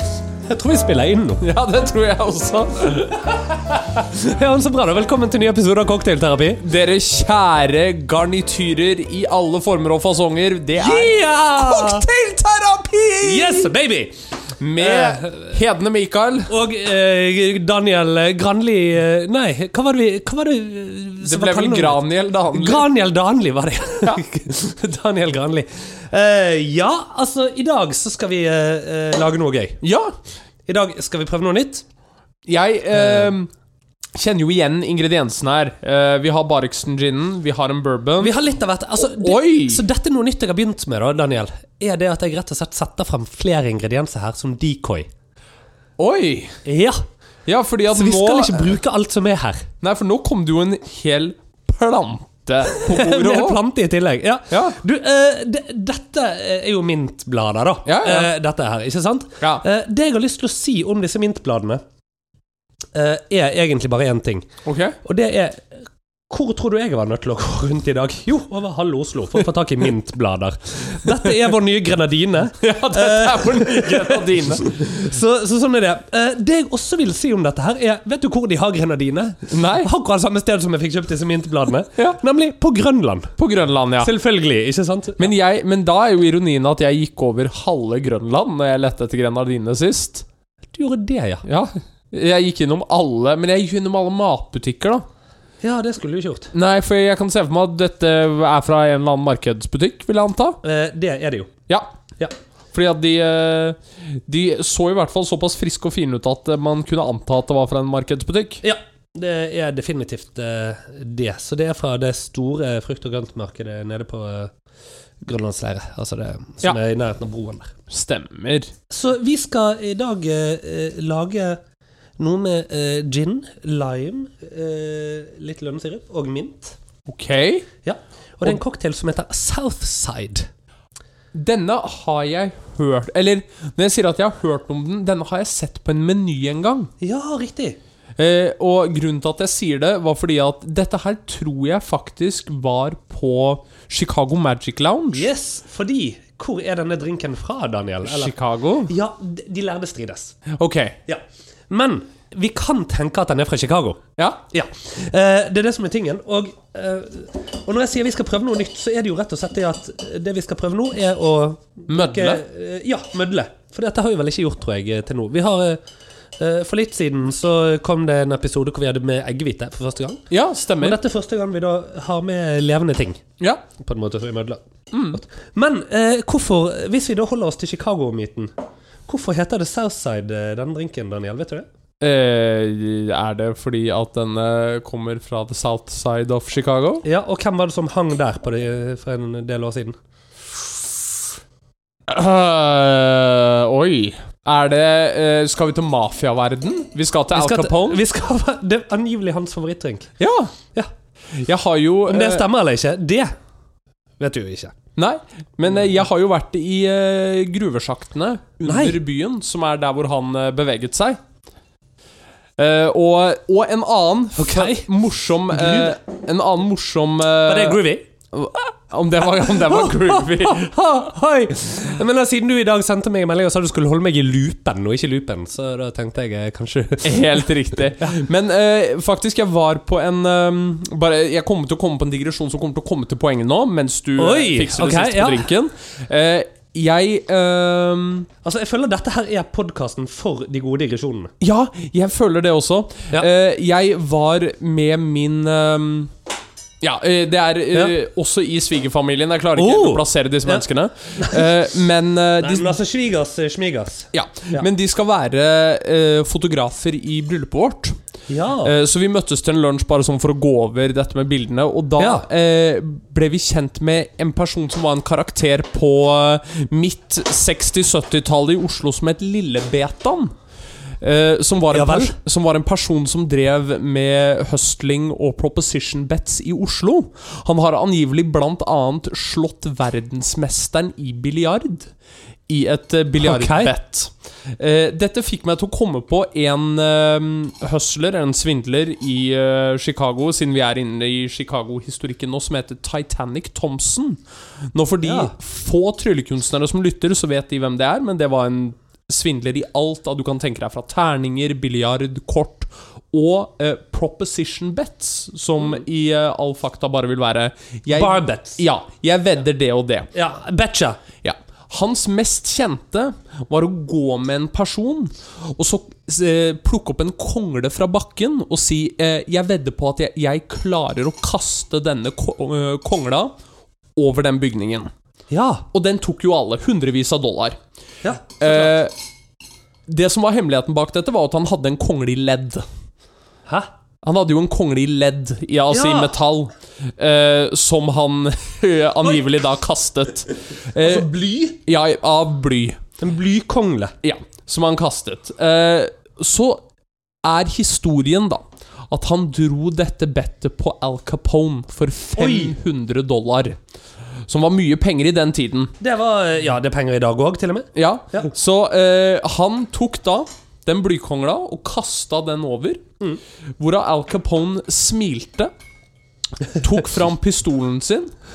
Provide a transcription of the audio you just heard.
Jeg tror vi spiller inn nå. Ja, det tror jeg også. Ja, men så bra da, Velkommen til ny episode av Cocktailterapi. Dere kjære garnityrer i alle former og fasonger, det er Yeah! Cocktailterapi! Yes, baby! Med Hedne Mikael. Og eh, Daniel Granli eh, Nei, hva var det vi hva var det, eh, Det som var ble vel kallenavnet? Graniel, da. han- Graniel Danli var det. Daniel Granli. Eh, ja, altså, i dag så skal vi eh, eh, lage noe gøy. Ja. I dag skal vi prøve noe nytt. Jeg eh, kjenner jo igjen ingrediensene her. Eh, vi har Barrickson-ginen, vi har en bourbon. Vi har litt av hvert altså, det, Oi! Så dette er noe nytt jeg har begynt med, da, Daniel. Er det at jeg rett og slett setter frem flere ingredienser her som decoy. Oi! Ja, Ja, fordi at Så vi nå skal ikke bruke alt som er her. Nei, for nå kom det jo en hel plante på En bordet del òg. plante i tillegg. Ja. Ja. Du, eh, det, dette eh, er jo mintblader, da. Ja, ja. Eh, dette her, ikke sant? Ja. Eh, det jeg har lyst til å si om disse mintbladene, eh, er egentlig bare én ting. Ok. Og det er Hvor tror du jeg var nødt til å gå rundt i dag? Jo, over halve Oslo for å få tak i mintblader. Dette er vår nye grenadine. Ja, dette er for nye dine. Så, så sånn er det. Eh, det jeg også vil si om dette her, er Vet du hvor de har grenadine? Nei. Akkurat samme sted som jeg fikk kjøpt disse mintbladene. Ja. Nemlig på Grønland. På Grønland, ja. Selvfølgelig, ikke sant? Men, jeg, men da er jo ironien at jeg gikk over halve Grønland Når jeg lette etter grenadinene sist. Du gjorde det, ja. Ja. Jeg gikk innom alle Men jeg gikk innom alle matbutikker, da. Ja, det skulle du ikke gjort. Nei, for jeg kan se for meg at dette er fra en eller annen markedsbutikk, vil jeg anta. Eh, det er det jo. Ja. Ja. Fordi at de eh, De så i hvert fall såpass friske og fine ut at eh, man kunne anta at det var fra en markedsbutikk. Ja, det er definitivt eh, det. Så det er fra det store frukt- og grøntmarkedet nede på eh, Grønlandsleiret. Altså det som Ja. er i nærheten av broen der. Stemmer. Så vi skal i dag eh, eh, lage noe med eh, gin, lime, eh, litt lønnsirup og mint. Ok. Ja. Og det er en cocktail som heter Southside. Denne har jeg hørt Eller når jeg sier at jeg har hørt om den, denne har jeg sett på en meny en gang. Ja, riktig. Eh, og grunnen til at jeg sier det, var fordi at dette her tror jeg faktisk var på Chicago Magic Lounge. Yes, fordi Hvor er denne drinken fra, Daniel? Eller? Chicago? Ja, d- de lærde strides. Ok. Ja. Men vi kan tenke at den er fra Chicago. Ja. Ja. Eh, det er det som er tingen. Og, eh, og når jeg sier vi skal prøve noe nytt, så er det jo rett og slett det at eh, det vi skal prøve nå, er å Mødle. Eh, Ja, mødle. For dette har vi vel ikke gjort, tror jeg, til nå. Vi har eh, eh, For litt siden så kom det en episode hvor vi hadde med eggehvite for første gang. Ja, Men stemmer. dette er første gang vi da har med levende ting, Ja. på en måte, i mødler. Men eh, hvorfor, hvis vi da holder oss til Chicago-myten Hvorfor heter det Southside, eh, den drinken, Daniel? Vet du det? Eh, er det fordi at denne kommer fra the south side of Chicago? Ja, Og hvem var det som hang der på det eh, for en del år siden? Eh, oi. Er det eh, Skal vi til mafiaverden? Vi skal til Vi Al skal til- Capone? Vi skal, det er angivelig hans favorittdrink. Ja. Ja. Jeg har jo Om det eh, stemmer eller ikke, det vet du jo ikke. Nei, men eh, jeg har jo vært i eh, gruvesjaktene under Nei. byen, som er der hvor han eh, beveget seg. Eh, og, og en annen Ok. f- morsom eh, En annen morsom Var det eh, groovy? om, det var, om det var groovy. Hei! Jeg mener, siden du i dag sendte meg en melding og sa du skulle holde meg i loopen, og ikke loopen, så da tenkte jeg eh, kanskje Helt riktig. Men eh, faktisk, jeg var på en eh, bare, Jeg kommer til å komme på en digresjon som kommer til å komme til poenget nå, mens du eh, Oi, fikser det ok, siste ja. på drinken. Eh, jeg eh, Altså, jeg føler dette her er podkasten for de gode digresjonene. Ja, jeg føler det også. Ja. Eh, jeg var med min ehm, Ja, eh, det er eh, også i svigerfamilien. Jeg klarer ikke Oh! å plassere disse Ja. menneskene. Eh, men, eh, Nei, de, men altså, svigers, eh, smigers. ja. Ja. men de skal være eh, fotografer i bryllupet vårt. Ja. Eh, så vi møttes til en lunsj bare sånn for å gå over dette med bildene. Og da Ja. eh, ble vi kjent med en person som var en karakter på eh, midt 60-70-tallet i Oslo som het Lillebetan. Eh, som, var Ja en vel. pers- som var en person som drev med hustling og proposition bets i Oslo. Han har angivelig blant annet slått verdensmesteren i biljard i et eh, biljardbett. Eh, dette fikk meg til å komme på en eh, hustler, en svindler, i eh, Chicago, siden vi er inne i Chicago-historikken nå, som heter Titanic Thompson. Nå for de Ja. få tryllekunstnere som lytter, så vet de hvem det er, men det var en svindler i alt av du kan tenke deg, fra terninger, biljard, kort og eh, proposition bets, som i eh, all fakta bare vil være jeg, Barbets. Ja. Jeg vedder det og det. Ja, betcha. Ja. Hans mest kjente var å gå med en person og så eh, plukke opp en kongle fra bakken og si eh, 'Jeg vedder på at jeg, jeg klarer å kaste denne ko eh, kongla over den bygningen'. Ja. Og den tok jo alle. Hundrevis av dollar. ja. Eh, det som var hemmeligheten bak dette, var at han hadde en kongle i ledd. Hæ? Han hadde jo en kongle i ledd, i, altså Ja. i metall, eh, som han angivelig da kastet. Eh, Altså, bly? ja, av bly. En blykongle. Ja, som han kastet. Eh, så er historien, da, at han dro dette bettet på Al Capone for 500 dollar. Som var mye penger i den tiden. Det var eh, Ja, det er penger i dag òg, til og med. Ja, Ja. Så eh, han tok da den blykongla og kasta den over. Hvorav Al Capone smilte, tok fram pistolen sin,